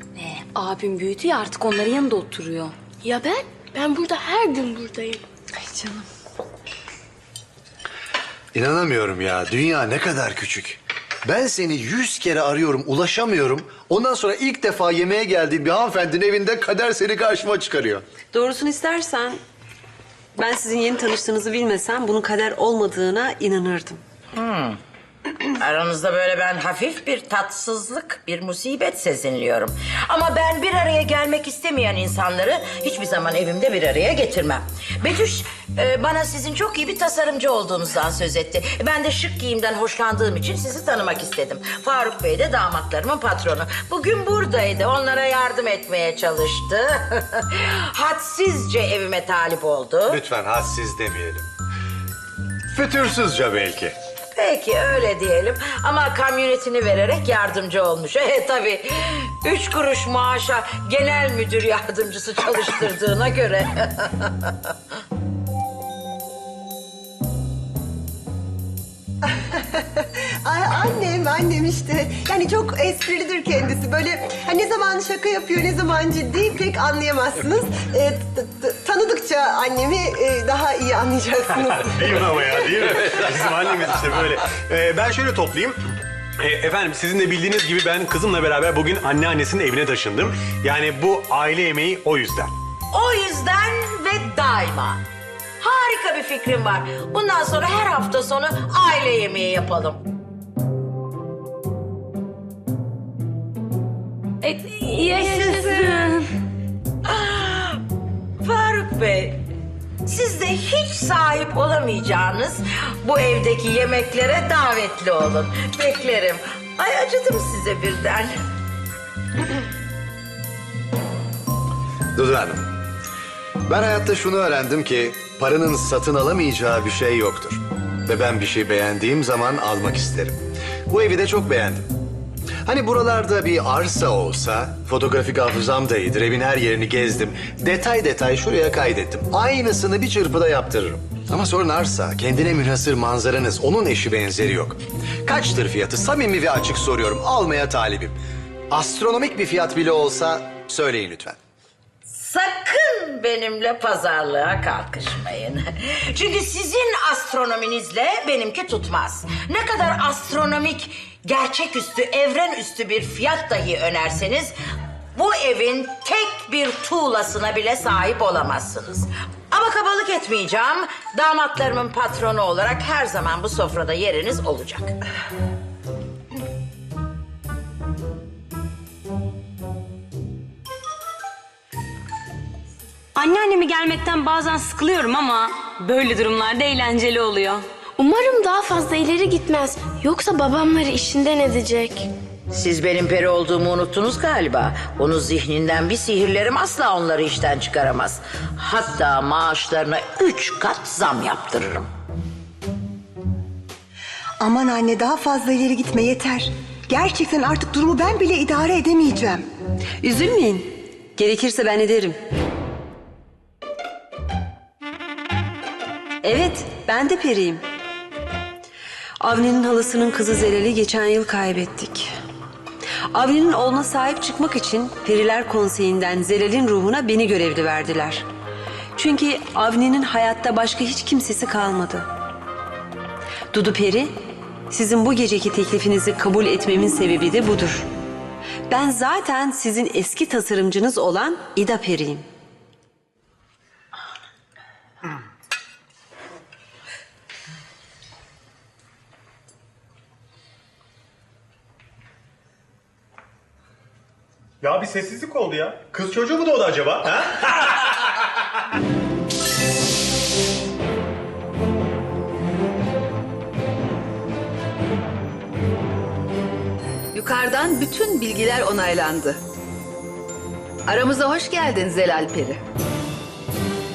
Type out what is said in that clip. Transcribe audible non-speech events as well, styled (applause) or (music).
Ne? Abim büyüdü ya artık onların yanında oturuyor. Ya ben? Ben burada her gün buradayım. Ay canım. İnanamıyorum ya. Dünya ne kadar küçük. Ben seni yüz kere arıyorum, ulaşamıyorum. Ondan sonra ilk defa yemeğe geldiğim bir hanımefendinin evinde kader seni karşıma çıkarıyor. Doğrusunu istersen ben sizin yeni tanıştığınızı bilmesem bunun kader olmadığına inanırdım. (clears throat) Aranızda böyle ben hafif bir tatsızlık, bir musibet sezinliyorum. Ama ben bir araya gelmek istemeyen insanları hiçbir zaman evimde bir araya getirmem. Betüş e, bana sizin çok iyi bir tasarımcı olduğunuzdan söz etti. Ben de şık giyimden hoşlandığım için sizi tanımak istedim. Faruk Bey de damatlarımın patronu. Bugün buradaydı, onlara yardım etmeye çalıştı. (laughs) Hadsizce evime talip oldu. Lütfen hadsiz demeyelim. Fütursuzca belki. Peki öyle diyelim ama kamyonetini vererek yardımcı olmuş. (laughs) E tabii üç kuruş maaşa genel müdür yardımcısı çalıştırdığına göre. (laughs) annem annem işte. Yani çok esprilidir kendisi. Böyle ha, ne zaman şaka yapıyor ne zaman ciddi pek anlayamazsınız. T- tanıdıkça annemi e, daha iyi anlayacaksınız. (laughs) Değil mi ama ya değil mi? Bizim annemiz işte böyle. Ee, ben şöyle toplayayım. Ee, efendim sizin de bildiğiniz gibi ben kızımla beraber bugün anneannesinin evine taşındım. Yani bu aile yemeği o yüzden. o yüzden ve daima. harika bir fikrim var. Bundan sonra her hafta sonu aile yemeği yapalım. Yaşasın. Faruk Bey, siz de hiç sahip olamayacağınız bu evdeki yemeklere davetli olun. Beklerim. Ay acıdım size birden. Dudu Hanım, ben hayatta şunu öğrendim ki paranın satın alamayacağı bir şey yoktur. Ve ben bir şey beğendiğim zaman almak isterim. Bu evi de çok beğendim. Hani buralarda bir arsa olsa, fotoğrafik hafızam da iyidir. Evin her yerini gezdim. Detay detay şuraya kaydettim. Aynısını bir çırpıda yaptırırım. Ama sorun arsa, kendine münhasır manzaranız, onun eşi benzeri yok. Kaçtır fiyatı? Samimi ve açık soruyorum. Almaya talibim. Astronomik bir fiyat bile olsa söyleyin lütfen. Sakın benimle pazarlığa kalkışmayın. Çünkü sizin astronominizle benimki tutmaz. Ne kadar astronomik, gerçeküstü, evrenüstü bir fiyat dahi önerseniz... ...bu evin tek bir tuğlasına bile sahip olamazsınız. Ama kabalık etmeyeceğim. Damatlarımın patronu olarak her zaman bu sofrada yeriniz olacak. Anneannemi gelmekten bazen sıkılıyorum ama böyle durumlarda eğlenceli oluyor. Umarım daha fazla ileri gitmez. Yoksa babamları işinden edecek. Siz benim peri olduğumu unuttunuz galiba. Onun zihninden bir sihirlerim asla onları işten çıkaramaz. Hatta maaşlarına üç kat zam yaptırırım. Aman anne daha fazla ileri gitme yeter. Gerçekten artık durumu ben bile idare edemeyeceğim. Üzülmeyin. Gerekirse ben ederim. Evet, ben de periyim. Avni'nin halasının kızı Zerel'i geçen yıl kaybettik. Avni'nin oğluna sahip çıkmak için Periler Konseyi'nden Zerel'in ruhuna beni görevli verdiler. Çünkü Avni'nin hayatta başka hiç kimsesi kalmadı. Dudu Peri, sizin bu geceki teklifinizi kabul etmemin sebebi de budur. Ben zaten sizin eski tasarımcınız olan İda Peri'yim. Ya bir sessizlik oldu ya. Kız çocuğu mu doğdu acaba? Ha? Yukarıdan bütün bilgiler onaylandı. Aramıza hoş geldin Zelal Peri.